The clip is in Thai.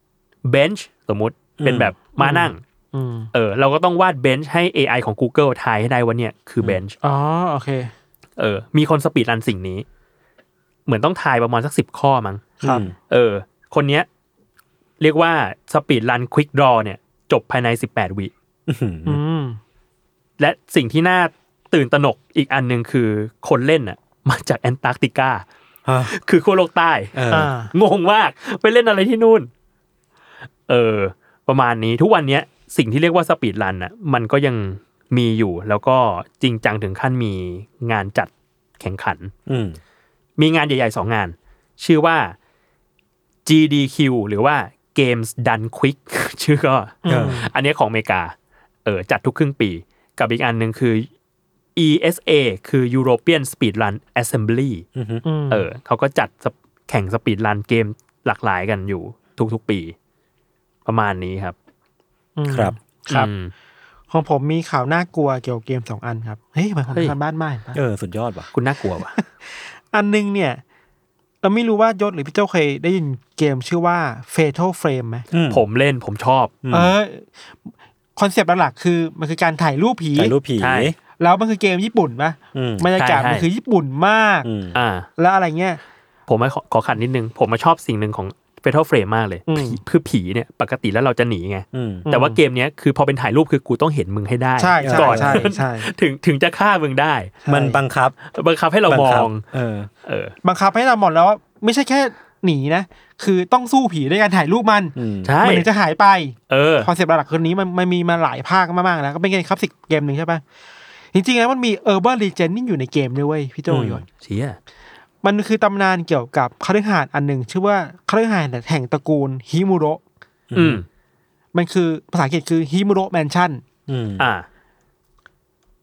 เบนช์สมมุติเป็นแบบมานั่ง อืม เออ เราก็ต้องวาดเบนช์ให้ AI ของ Google ทายให้ได้ว่าเนี่ยคือเบนช์ อ๋อโอเค เออ มีคนสปีดรันสิ่งนี้ เหมือนต้องทายประมาณสักสิบข้อมั้ง ครับ เออ คนเนี้ย เรียกว่าสปีดรันควิกดรอเนี่ย จบภายใน 18 วิ อื้อหือ อืม และสิ่งที่น่าตื่นตระหนกอีกอันหนึ่งคือคนเล่นน่ะ มาจากแอนตาร์กติกา ฮะ คือขั้วโลกใต้ เออ อ่า งงมาก ไปเล่นอะไรที่นู่น เออ ประมาณนี้ทุกวันเนี้ย สิ่งที่เรียกว่าสปีดรันน่ะ มันก็ยังมีอยู่ แล้วก็จริงจังถึงขั้นมีงานจัดแข่งขัน อืม มีงานใหญ่ๆสองงาน ชื่อว่า GDQ หรือว่า Games Done Quick ชื่อก็ อืม อันเนี้ยของอเมริกา เออ จัดทุกครึ่งปี กับอีกอันหนึ่งคือ ESA คือ European Speed Run Assembly อืม เออเขาก็จัดสปแข่งสปีดรันเกมหลากหลายกันอยู่ทุกๆปี ประมาณนี้ครับ ม ครับ ครับ อืม ของผมมีข่าวน่ากลัวเกี่ยวกับเกมสองอันครับ เฮ้ยทำไมผม เฮ้ย ทำบ้านไม่ปะ เออสุดยอดว่ะ คุณน่ากลัววะ อันหนึงเนี่ย เราไม่รู้ว่ายศหรือพี่เจ้าเคยได้ยินเกมชื่อว่า Fatal Frame ไหม อืม ผมเล่นผมชอบ อืม เออคอนเซปต์หลักๆคือ มันคือการถ่ายรูปผี ถ่ายรูปผี ใช่ แล้วมันคือเกมญี่ปุ่นปะ อืม บรรยากาศ ใช่ใช่ มันคือญี่ปุ่นมาก อืม อ่า แล้วอะไรเงี้ย ผมมาขอขอขัดนิดนึง ผมมาชอบสิ่งหนึ่งของ Fatal Frame มากเลย อืม ผีคือผีเนี่ย ปกติแล้วเราจะหนีไง อืม แต่ว่าเกมเนี้ยคือพอเป็นถ่ายรูปคือกูต้องเห็นมึงให้ได้ ใช่ใช่ ก่อน ใช่ใช่ ถึงถึงจะฆ่ามึงได้ มันบังคับ บังคับให้เรา บั มอ คับ ง เออ เออ บังคับให้เราหมดแล้วว่าไม่ใช่แค่ หนีนะ คือต้องสู้ผีด้วยการถ่ายรูปมัน อืม ใช่ มันถึงจะหายไป เออ คอนเซปต์หลักๆคนนี้มันมันมีมาหลายภาคมากๆนะก็เป็นเกมคลาสสิกเกมหนึ่งใช่ปะจริงๆแล้วมันมี Urban Legend นี่อยู่ในเกมด้วยเว้ยพี่โจ อืม ยอน เชีย มันคือตำนานเกี่ยวกับคฤหาสน์อันหนึ่งชื่อว่าคฤหาสน์แห่งตระกูลฮิมูโระ อืม มันคือภาษาอังกฤษคือฮิมูโระแมนชั่น อืม อ่า